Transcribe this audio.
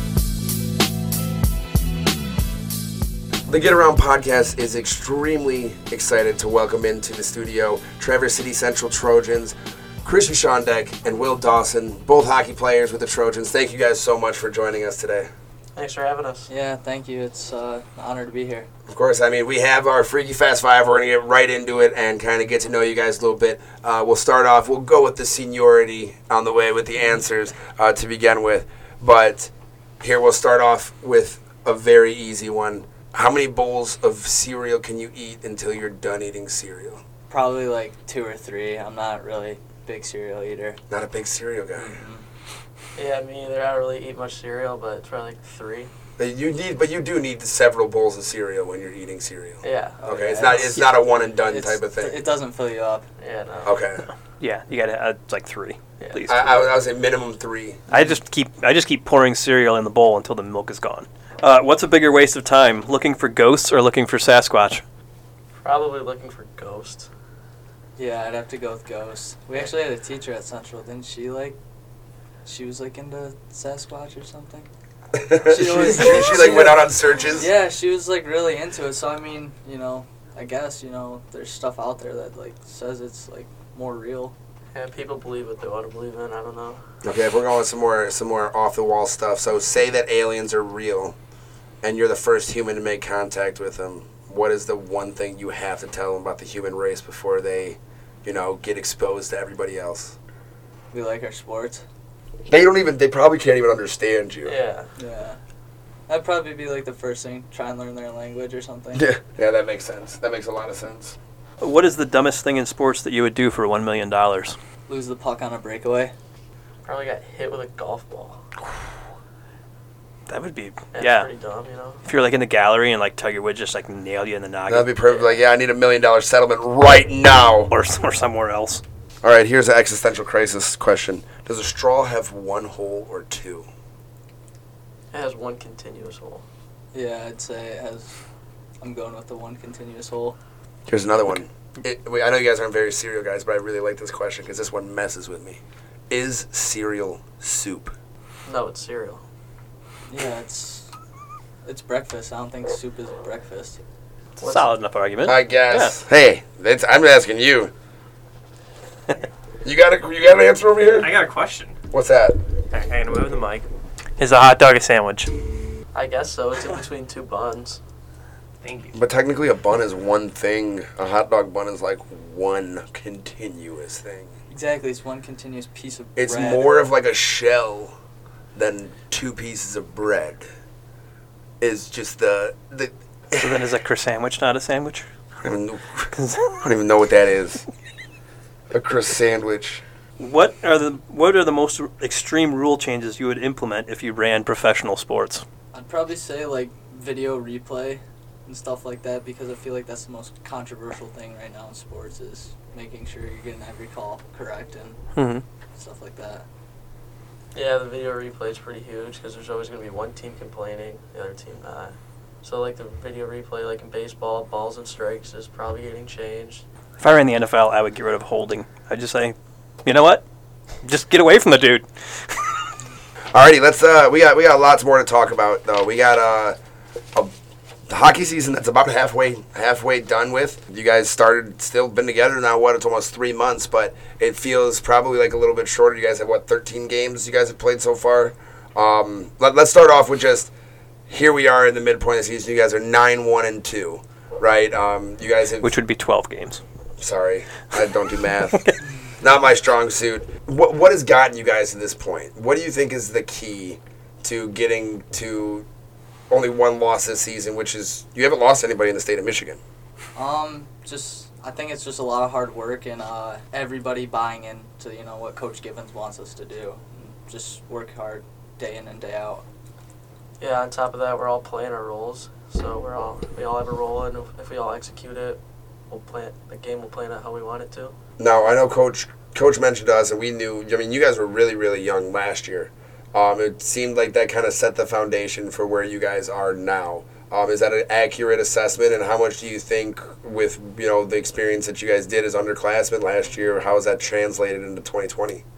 The Get Around podcast is extremely excited to welcome into the studio Traverse City Central Trojans, Chris Shondek and Will Dawson, both hockey players with the Trojans. Thank you guys so much for joining us today. Thanks for having us. Yeah, thank you. It's uh, an honor to be here. Of course, I mean, we have our Freaky Fast Five. We're going to get right into it and kind of get to know you guys a little bit. Uh, we'll start off, we'll go with the seniority on the way with the answers uh, to begin with. But here we'll start off with a very easy one. How many bowls of cereal can you eat until you're done eating cereal? Probably like two or three. I'm not really a big cereal eater. Not a big cereal guy. Yeah, me either. I don't really eat much cereal, but it's probably like three. But you need, but you do need several bowls of cereal when you're eating cereal. Yeah. Okay, it's not it's not a one and done Oh, It's- type of thing. It doesn't fill you up. Yeah, no. Okay, Yeah, you got to uh, it's like three, at least. I, I, would- I was at minimum three. I just keep I just keep pouring cereal in the bowl until the milk is gone. Uh, what's a bigger waste of time, looking for ghosts or looking for Sasquatch? Probably looking for ghosts. Yeah, I'd have to go with ghosts. We actually had a teacher at Central. Didn't she like? She was like into Sasquatch or something. she, always- she, she, like went out on searches. Yeah, she was like really into it. So I mean, you know, I guess you know, there's stuff out there that like says it's like more real. Yeah, people believe what they want to believe in. I don't know. Okay, if we're going with some more some more off the wall stuff, so say that aliens are real, and you're the first human to make contact with them. What is the one thing you have to tell them about the human race before they, you know, get exposed to everybody else? We like our sports. They don't even. They probably can't even understand you. Yeah. Yeah, that'd probably be like the first thing. Try and learn their language or something. Yeah. Yeah, that makes sense. That makes a lot of sense. What is the dumbest thing in sports that you would do for one million dollars? Lose the puck on a breakaway. Probably got hit with a golf ball. That would be That's yeah. pretty dumb, you know? If you're like in the gallery and like Tiger Woods just like nail you in the noggin That'd be perfect. Like, yeah, I need a million dollar settlement right now. or or somewhere else. All right, here's an existential crisis question: Does a straw have one hole or two? It has one continuous hole. Yeah, I'd say it has. I'm going with the one continuous hole. Here's another one. It, wait, I know you guys aren't very cereal guys, but I really like this question because this one messes with me. Is cereal soup? No, it's cereal. Yeah, it's it's breakfast. I don't think soup is breakfast. What's- Solid enough argument. I guess. Hey, that's, I'm asking you. you got a, you got an answer over here? got a question. What's that? I gotta move the mic. Is a hot dog a sandwich? I guess so. It's in between two buns. Thank you. But technically, a bun is one thing. A hot dog bun is like one continuous thing. Exactly, it's one continuous piece of It's bread. more of like a shell than two pieces of bread. Is just the the. So then is a croissant sandwich not a sandwich? I don't, know, I don't even know what that is. A crust sandwich. What are the what are the most extreme rule changes you would implement if you ran professional sports? I'd probably say like video replay and stuff like that because I feel like that's the most controversial thing right now in sports is making sure you're getting every call correct and hmm stuff like that. Yeah, the video replay is pretty huge because there's always going to be one team complaining, the other team not. So, like, the video replay, like in baseball, balls and strikes is probably getting changed. If I ran the NFL, I would get rid of holding. I'd just say, you know what? Just get away from the dude. Alrighty, let's. Uh, we got we got lots more to talk about though. We got uh, a the hockey season that's about halfway halfway done with. You guys started still been together now. What it's almost three months, but it feels probably like a little bit shorter. You guys have what thirteen games you guys have played so far. Um, let, let's start off with just here we are in the midpoint of the season. You guys are nine one and two, right? Um, you guys have Which would be 12 games. Sorry, I don't do math. Not my strong suit. What what has gotten you guys to this point? What do you think is the key to getting to only one loss this season, which is you haven't lost anybody in the state of Michigan. Um, just I think it's just a lot of hard work and uh, everybody buying into you know what Coach Givens wants us to do. Just work hard day in and day out. Yeah, on top of that, we're all playing our roles, so we're all we all have a role, and if- if we all execute it, we'll plan the game. will plan out how we want it to. Now I know coach coach mentioned us, and we knew. I mean, you guys were really really young last year. Um, it seemed like that kind of set the foundation for where you guys are now. Um, is that an accurate assessment? And how much do you think, with you know the experience that you guys did as underclassmen last year, how is that translated into 2020?